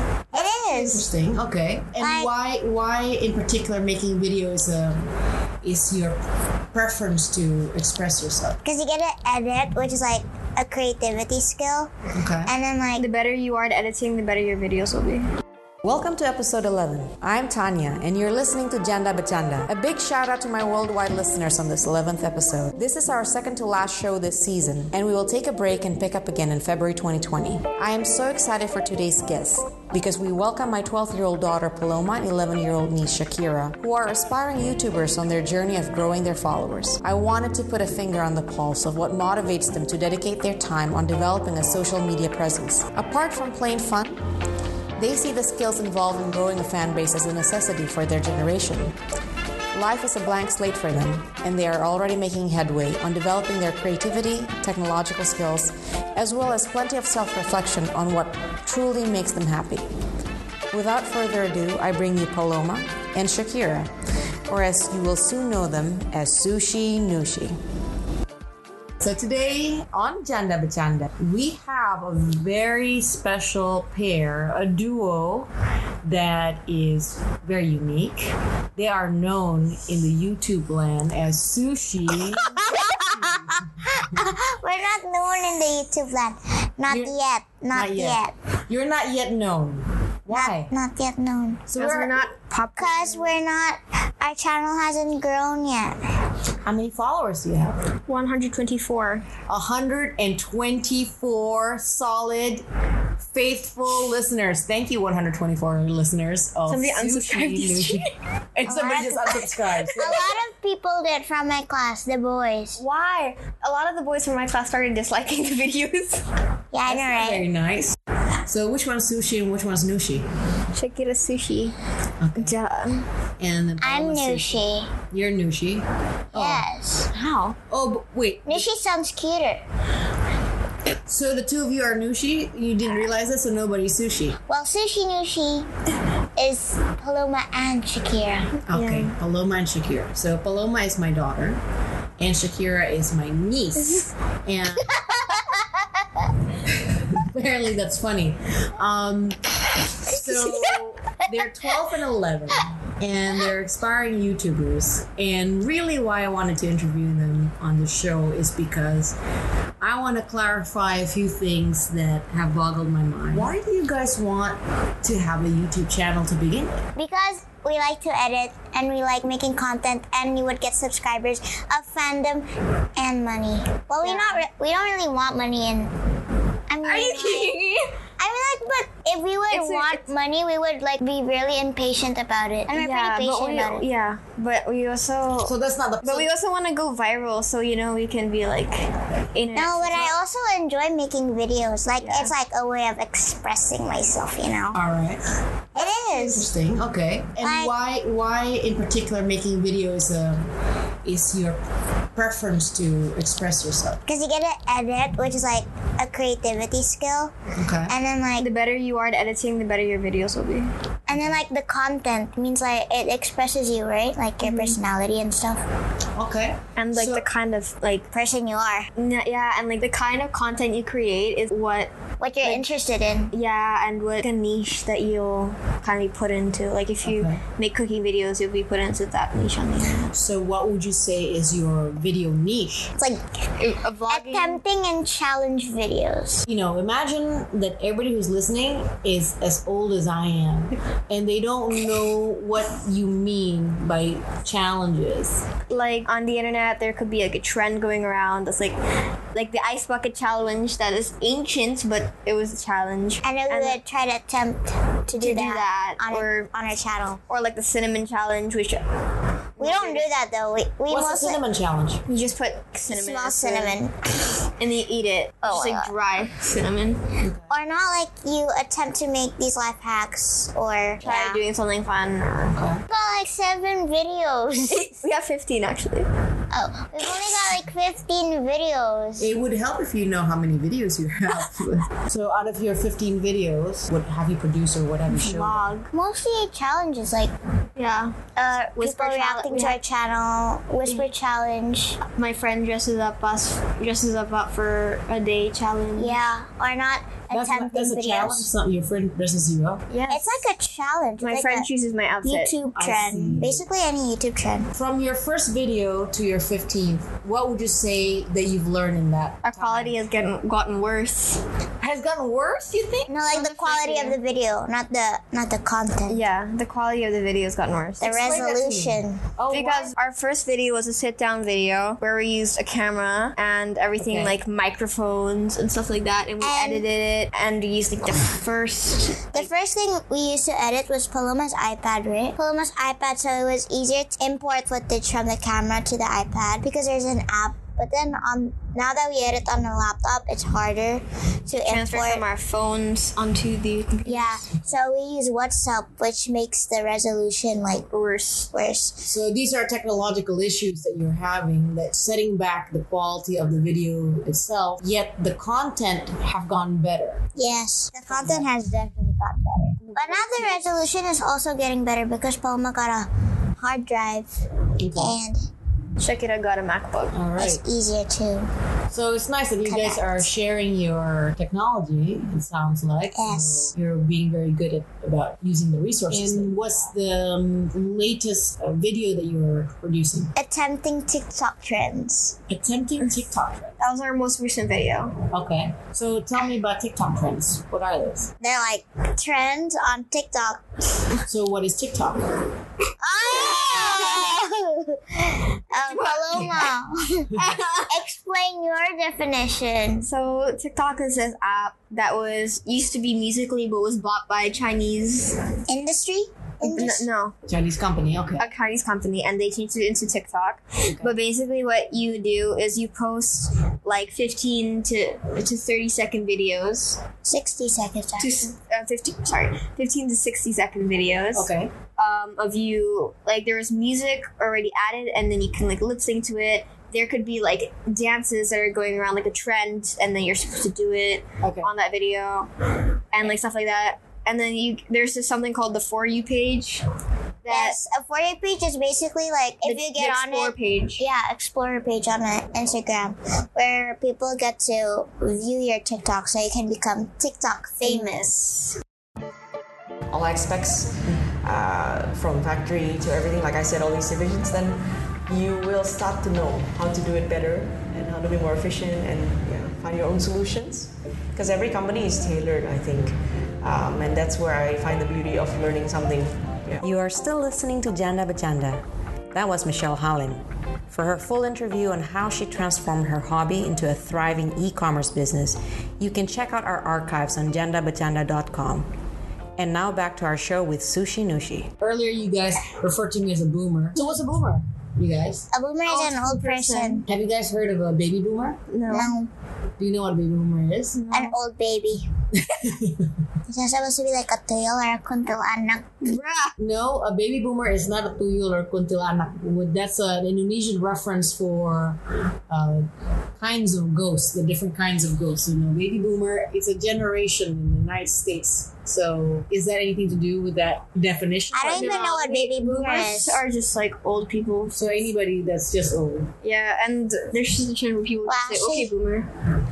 It is. Interesting. Okay. And Like- why why in particular making videos um, is your preference to express yourself? Because you get to edit, which is like a creativity skill. Okay. And then like The better you are at editing, the better your videos will be. Welcome to episode 11. I'm Tanya, and you're listening to Janda Bachanda. A big shout out to my worldwide listeners on this 11th episode. This is our second to last show this season, and we will take a break and pick up again in February 2020. I am so excited for today's guest because we welcome my 12 year old daughter Paloma and 11 year old niece Shakira, who are aspiring YouTubers on their journey of growing their followers. I wanted to put a finger on the pulse of what motivates them to dedicate their time on developing a social media presence. Apart from plain fun, they see the skills involved in growing a fan base as a necessity for their generation. Life is a blank slate for them, and they are already making headway on developing their creativity, technological skills, as well as plenty of self reflection on what truly makes them happy. Without further ado, I bring you Paloma and Shakira, or as you will soon know them as Sushi Nushi. So today on Janda Bachanda, we have a very special pair, a duo that is very unique. They are known in the YouTube land as Sushi. we're not known in the YouTube land. Not You're- yet. Not, yet. You're not yet known. Why? Not yet known. So Because we're not pop. Cause we're not. Our channel hasn't grown yet. How many followers do you have? 124. 124 solid, faithful listeners. Thank you, 124 listeners. Of Somebody unsubscribed Sushi Nushi. and somebody just unsubscribed. A lot of people did from my class, the boys. Why? A lot of the boys from my class started disliking the videos. Yeah, I know, right? Very nice. So which one's sushi and which one's nushi? Check it a sushi. Duh. And the I'm bottom is sushi. Nushi. You're nushi. Yes. How? Oh, but wait. Nushi sounds cuter. So the two of you are nushi. You didn't realize this, so nobody's sushi. Well, Sushi Nushi is Paloma and Shakira. Okay. Paloma and Shakira. So Paloma is my daughter, and Shakira is my niece. and apparently that's funny. Um, so they're 12 and 11, and they're aspiring YouTubers. And really, why I wanted to interview them on the show is because I want to clarify a few things that have boggled my mind. Why do you guys want to have a YouTube channel to begin with? Because we like to edit and we like making content and we would get subscribers of fandom and money. Well, we not re- we don't really want money in. I mean, I mean, like, but if we would It's a- want money, we would like be really impatient about it, and we're Yeah, pretty but patient about we, it. yeah, but we also. So that's not the. But we also want to go viral, so you know we can be like, in No, but I also enjoy making videos. Like, Yeah. it's like a way of expressing myself, you know. All right. It is. Interesting. Okay. And Like- why why in particular making videos um, is your preference to express yourself? Because you get to edit, which is like a creativity skill, Okay. and then like the better you are at editing, the better your videos will be. and then like the content means like it expresses you, right? Like your personality and stuff, Okay. And like So- the kind of like, person you are, n- yeah, and like the kind of content you create is what, what you're interested in. yeah, and what a niche that you'll kind of be put into. Like if you Okay. make cooking videos, you'll be put into that niche on the internet. So what would you say is your video niche? It's like A vlogging. attempting and challenge videos. You know, imagine that everybody who's listening is as old as I am and they don't know what you mean by challenges. like on the internet there could be like a trend going around that's like like the ice bucket challenge that is ancient but it was a challenge And then we would try to attempt to do, do that, on or- on our channel. or like the cinnamon challenge which you We don't do that though. We we What's the mostly cinnamon challenge? just put cinnamon in small a cinnamon, and then you eat it Oh just my like God. dry cinnamon or not like you attempt to make these life hacks or try yeah. doing something fun or We got like seven videos. we have 15 actually Oh, we've only got like 15 videos. It would help if you know how many videos you have. so out of your 15 videos, what have you produced or what have you shown? vlog Mostly challenges like Yeah. Uh, Whisper people chal- reacting we to had- our channel, whisper challenge. My friend dresses up us dresses up up for a day challenge. Yeah, or not That's, attempting that's a challenge. videos. It's not your friend dresses you up. Yes. It's like a challenge. my it's friend like a chooses my outfit. YouTube I see. trend. Basically, any YouTube trend. From your first video to your 15th, what would you say that you've learned in that? Our quality has gotten gotten worse. Has gotten worse, you think? No, like the quality of the video, not the not the content. Yeah, the quality of the video has gotten worse. The Explain that to me. resolution. Oh, Because our first video was a sit down video where we used a camera and everything Okay. like microphones and stuff like that, and we And- edited it and we used like the first. The first thing we used to edit was Paloma's iPad, right? Paloma's iPad, so it was easier to import footage from the camera to the iPad because there's an app. But then on now that we edit on the laptop, it's harder to Transfer import. from our phones onto the computer. yeah, so we use WhatsApp, which makes the resolution like Worse. worse. So these are technological issues that you're having that's setting back the quality of the video itself, yet the content have gone better. Yes, the content has definitely got better. But now the resolution is also getting better because Paloma got a hard drive Okay. and Shakira got a MacBook. All right. it's easier too. So it's nice that you guys are sharing your technology, it sounds like. Yes. So you're being very good at about using the resources. And what's the um, latest uh, video that you're producing? Attempting TikTok trends. Attempting TikTok trends. That was our most recent video. Okay. So tell me about TikTok trends. What are those? They're like trends on TikTok. So what is TikTok? Oh! Uh, Paloma, explain your definition. So TikTok is this app that was used to be Musically, but was bought by a Chinese. Industry? Indus- N- no, Chinese company. Okay. a Chinese company and they changed it into TikTok. But basically, what you do is you post like 15 to to 30 second videos 60 seconds. to s- uh, 15 sorry 15 to 60 second videos Okay. um, of you like there was music already added and then you can like lip sync to it. There could be like dances that are going around like a trend and then you're supposed to do it Okay. on that video and like stuff like that. And then you there's this something called the for you page that Yes, a 40 page is basically like if the- you get the on explore it, page. Yeah, explore your page on uh, Instagram where people get to view your TikTok so you can become TikTok famous. all aspects uh, from factory to everything like i said all these divisions then you will start to know how to do it better and how to be more efficient and yeah, find your own solutions because every company is tailored i think um, and that's where i find the beauty of learning something yeah. You are still listening to Janda Bajanda. That was Michelle Holland. For her full interview on how she transformed her hobby into a thriving e commerce business, you can check out our archives on jandabajanda.com. And now back to our show with Sushi Nushi. Earlier, you guys referred to me as a boomer. So what's a boomer? You guys. A boomer Oh, is an old person. Have you guys heard of a baby boomer? No, Do you know what a baby boomer is? an old baby. it's not supposed to be like a tail or a kuntilanak. No, a baby boomer is not a tuyul or kuntilanak. That's an Indonesian reference for uh, kinds of ghosts, the different kinds of ghosts. You know, baby boomer, it's a generation in the United States. So, is that anything to do with that definition? I don't even know what baby boomer Boomers is. are just like old people. so, anybody that's just old. Yeah, and there's just a trend where people Well, just say, actually- "Okay, boomer."